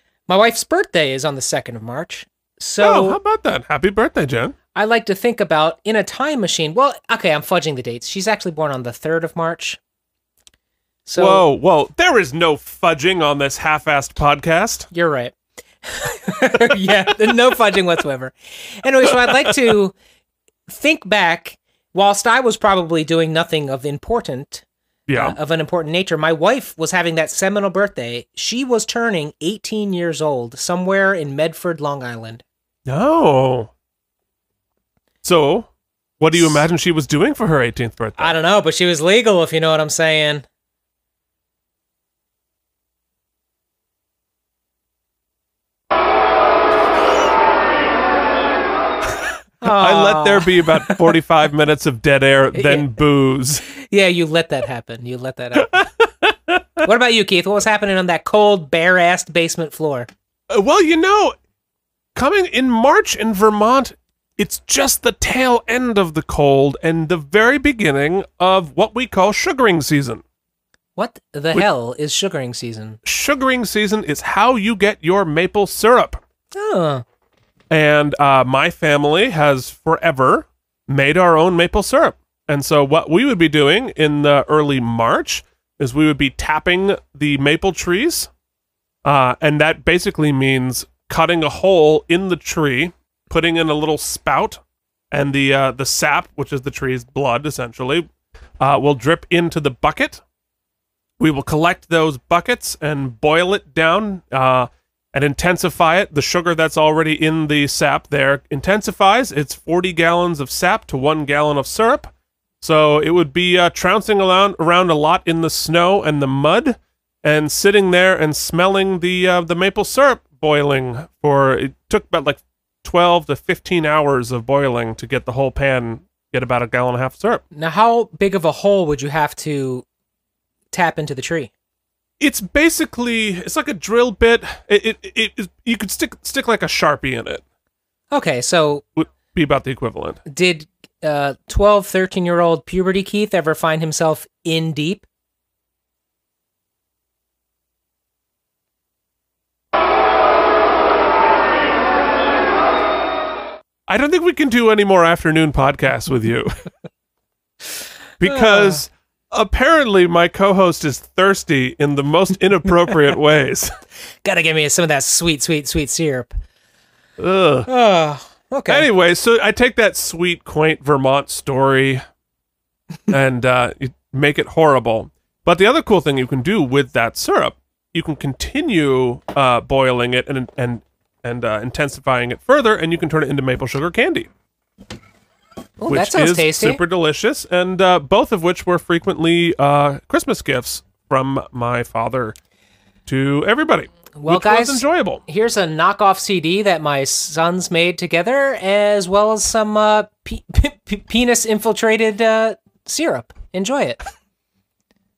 my wife's birthday is on the 2nd of March. oh, how So about that? Happy birthday, Jen. I like to think about in a time machine. Well, okay, I'm fudging the dates. She's actually born on the 3rd of March. So whoa, whoa. There is no fudging on this half-assed podcast. you're right. yeah, no fudging whatsoever. Anyway, so I'd like to think back whilst I was probably doing nothing of important Yeah. uh, of an important nature. My wife was having that seminal birthday. She was turning 18 years old somewhere in Medford, Long Island. no. So, what do you imagine she was doing for her 18th birthday? I don't know, but she was legal, if you know what I'm saying. I let there be about 45 minutes of dead air, then Yeah. booze. Yeah, you let that happen. You let that happen. what about you, Keith? What was happening on that cold, bare-assed basement floor? Uh, Well, you know, coming in March in Vermont, it's just the tail end of the cold and the very beginning of what we call sugaring season. What the hell is sugaring season? Sugaring season is how you get your maple syrup. Oh, And uh, my family has forever made our own maple syrup. And so, what we would be doing in the early March is we would be tapping the maple trees. Uh, and that basically means cutting a hole in the tree, putting in a little spout, and the, uh, the sap, which is the tree's blood essentially, uh, will drip into the bucket. We will collect those buckets and boil it down. Uh, and intensify it. The sugar that's already in the sap there intensifies. It's 40 gallons of sap to one gallon of syrup. So it would be uh, trouncing around, around a lot in the snow and the mud and sitting there and smelling the, uh, the maple syrup boiling for it took about like 12 to 15 hours of boiling to get the whole pan, get about a gallon and a half of syrup. now how big of a hole would you have to tap into the tree? it's basically it's like a drill bit. It it, it, it you could stick stick like a sharpie in it. Okay, so Would be about the equivalent. did uh 12, 13-year-old puberty Keith ever find himself in deep? I don't think we can do any more afternoon podcasts with you because Ah. apparently my co-host is thirsty in the most inappropriate ways. Gotta give me some of that sweet, sweet, sweet syrup. Ugh. Oh, okay. Anyway, so I take that sweet, quaint Vermont story and uh, you make it horrible. But the other cool thing you can do with that syrup, you can continue uh, boiling it and and and uh, intensifying it further, and you can turn it into maple sugar candy. Ooh, which Oh, that sounds is tasty. super delicious, and uh, both of which were frequently uh, Christmas gifts from my father to everybody. Well, which guys- was enjoyable. Here's a knockoff CD that my sons made together, as well as some uh, pe- pe- pe- penis infiltrated uh, syrup. Enjoy it.